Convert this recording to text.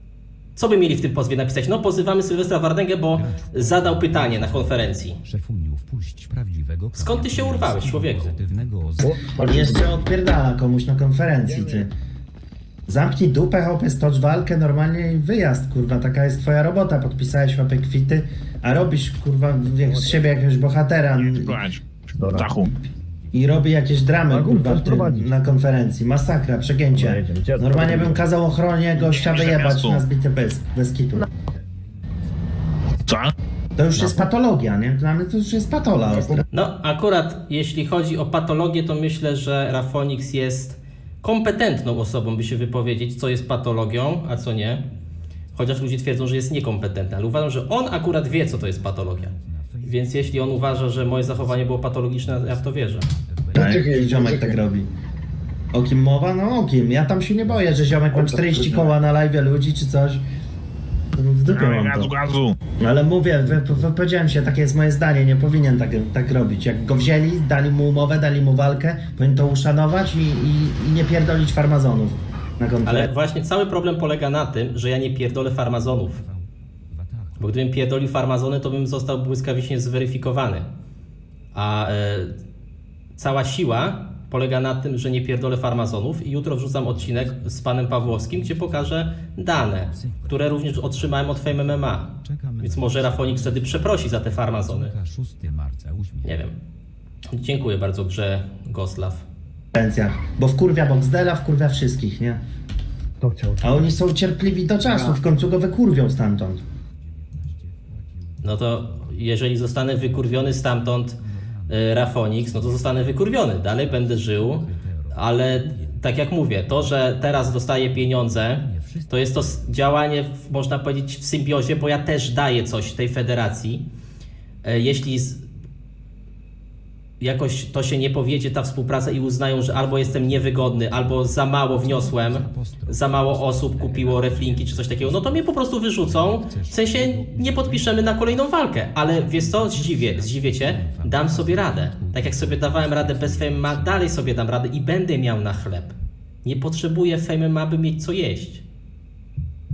Co by mieli w tym pozwie napisać? No pozywamy Sylwestra Wardęgę, bo zadał pytanie na konferencji. Szefuniu, wpuść prawdziwego Skąd ty się urwałeś, człowieku? pozytywnego On jeszcze odpierdala komuś na konferencji, ty. Zamknij dupę, hopy, stocz walkę, normalnie i wyjazd, kurwa, taka jest twoja robota, podpisałeś łapy kwity, a robisz, kurwa, z siebie jakiegoś bohatera Kładź. Dachu. I robi jakieś dramy, kurwa, kurwa, w tym, prowadzić. na konferencji, masakra, przegięcie. No. Gdzie Normalnie bym kazał ochronie gościa wyjebać na zbity bez, bez kitu. Co? To już jest patologia, nie? Dla mnie to już jest patola. No, akurat jeśli chodzi o patologię, to myślę, że Rafonix jest kompetentną osobą, by się wypowiedzieć, co jest patologią, a co nie. Chociaż ludzie twierdzą, że jest niekompetentny, ale uważam, że on akurat wie, co to jest patologia. Więc jeśli on uważa, że moje zachowanie było patologiczne, ja w to wierzę. Tak, Czekaj, ziomek czekaj. tak robi. O kim mowa? No o kim? Ja tam się nie boję, że ziomek ma 40 koła na live ludzi czy coś. W dupie Dawaj, mam gazu, to. gazu. Ale mówię, wy- wypowiedziałem się, takie jest moje zdanie, nie powinien tak, tak robić. Jak go wzięli, dali mu umowę, dali mu walkę, powinien to uszanować i, i, i nie pierdolić farmazonów na Ale właśnie cały problem polega na tym, że ja nie pierdolę farmazonów. Bo gdybym pierdolił farmazony, to bym został błyskawicznie zweryfikowany. A e, cała siła polega na tym, że nie pierdolę farmazonów i jutro wrzucam odcinek z panem Pawłowskim, gdzie pokażę dane, które również otrzymałem od Fame MMA. Więc może Rafonik wtedy przeprosi za te farmazony. 6 marca uśmiech. Nie wiem. Dziękuję bardzo grze Goslaw. Bo wkurwia Boxdela, wkurwia wszystkich, nie? To chciał. A oni są cierpliwi do czasu, w końcu go wykurwią stamtąd. No to jeżeli zostanę wykurwiony stamtąd y, Rafonix, no to zostanę wykurwiony. Dalej będę żył, ale tak jak mówię, to, że teraz dostaję pieniądze, to jest to działanie, można powiedzieć, w symbiozie, bo ja też daję coś tej federacji. E, Jeśli jakoś to się nie powiedzie, ta współpraca i uznają, że albo jestem niewygodny, albo za mało wniosłem, za mało osób kupiło reflinki czy coś takiego, no to mnie po prostu wyrzucą. W sensie nie podpiszemy na kolejną walkę. Ale wiesz co, zdziwię, zdziwię cię, dam sobie radę. Tak jak sobie dawałem radę bez FMA, dalej sobie dam radę i będę miał na chleb. Nie potrzebuję FMA, by mieć co jeść.